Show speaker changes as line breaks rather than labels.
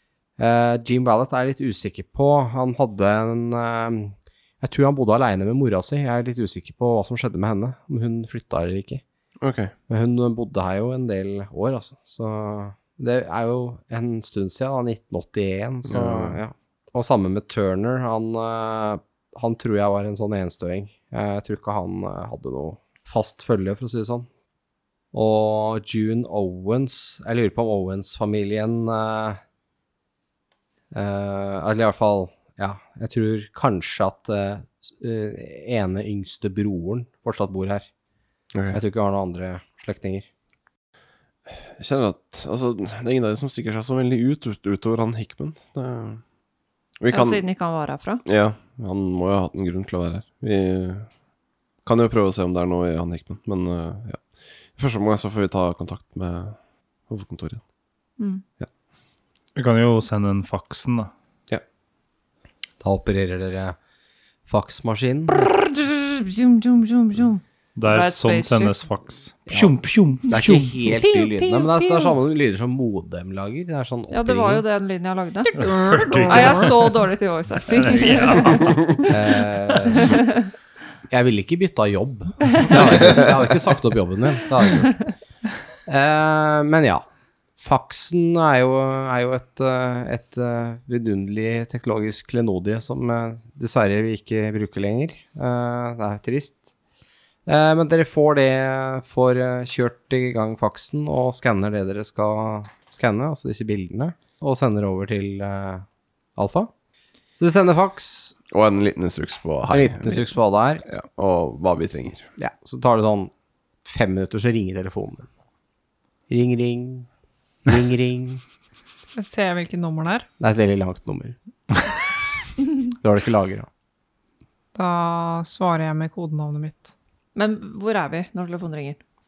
Eh, Jim Ballett er jeg litt usikker på. Han hadde en eh, Jeg tror han bodde aleine med mora si. Jeg er litt usikker på hva som skjedde med henne. Om hun flytta eller ikke.
Ok.
Men hun bodde her jo en del år, altså. Så det er jo en stund siden, da, 1981, så
Ja.
ja. Og sammen med Turner, han, eh, han tror jeg var en sånn enstøing. Jeg tror ikke han eh, hadde noe fast følge, for å si det sånn. Og June Owens, jeg lurer på om Owens-familien eh, eh, Eller i hvert fall, ja, jeg tror kanskje at eh, s- eh, ene yngste broren fortsatt bor her.
ok.
Jeg tror ikke jeg har noen andre slektninger.
Jeg kjenner at altså, det er ingen av de som stikker seg så veldig ut ut- utover han Hickman. Det, vi
Ja,
kan
Eh, siden ikke han var herfra.
Ja, han må jo ha hatt en grunn til å være her. Vi kan jo prøve å se om det er noe i han Hickman, men eh, ja. I første omgang så får vi ta kontakt med hovedkontoret igjen.
Vi kan jo sende en faksen, da.
Da opererer dere faksmaskinen.
Zoom, zoom, zoom, zoom.
Der
Det er et
sånn
spaceship.
sendes faks. Pjom, pjom,
Det er
pjom.
ikke helt de
Pew,
lydene, men det er,
pew,
det er
pew.
sånne lyder som modem lager. Det er sånn
Ja, det var jo
oppringning.
den lyden jeg lagde.
Hørte du
Nei, jeg er
ikke?
så dårlig til voice-acting.
Eh, jeg ville ikke bytta jobb. Jeg hadde ikke, jeg hadde ikke sagt opp jobben min. Det hadde jeg ikke gjort. Eh, men ja. Faksen er jo, er jo et, eh, et eh, vidunderlig teknologisk klenodie som eh, dessverre vi ikke bruker lenger. Eh, det er trist. Eh, men dere får det får eh, kjørt i gang faksen og skanner det dere skal skanne, altså disse bildene, og sender over til eh, Alfa. Så du sender fax,
Og en liten instruks på
en
hei.
liten suks på hva det er,
Ja, og hva vi trenger.
ja. så tar det sånn fem minutter, så ringer telefonen din. Ring, ring. Ring, ring.
Ser jeg hvilket nummer det er?
Det er et veldig langt nummer. Du har det ikke lagra.
Da svarer jeg med kodenavnet mitt.
Men hvor er vi når telefonen ringer?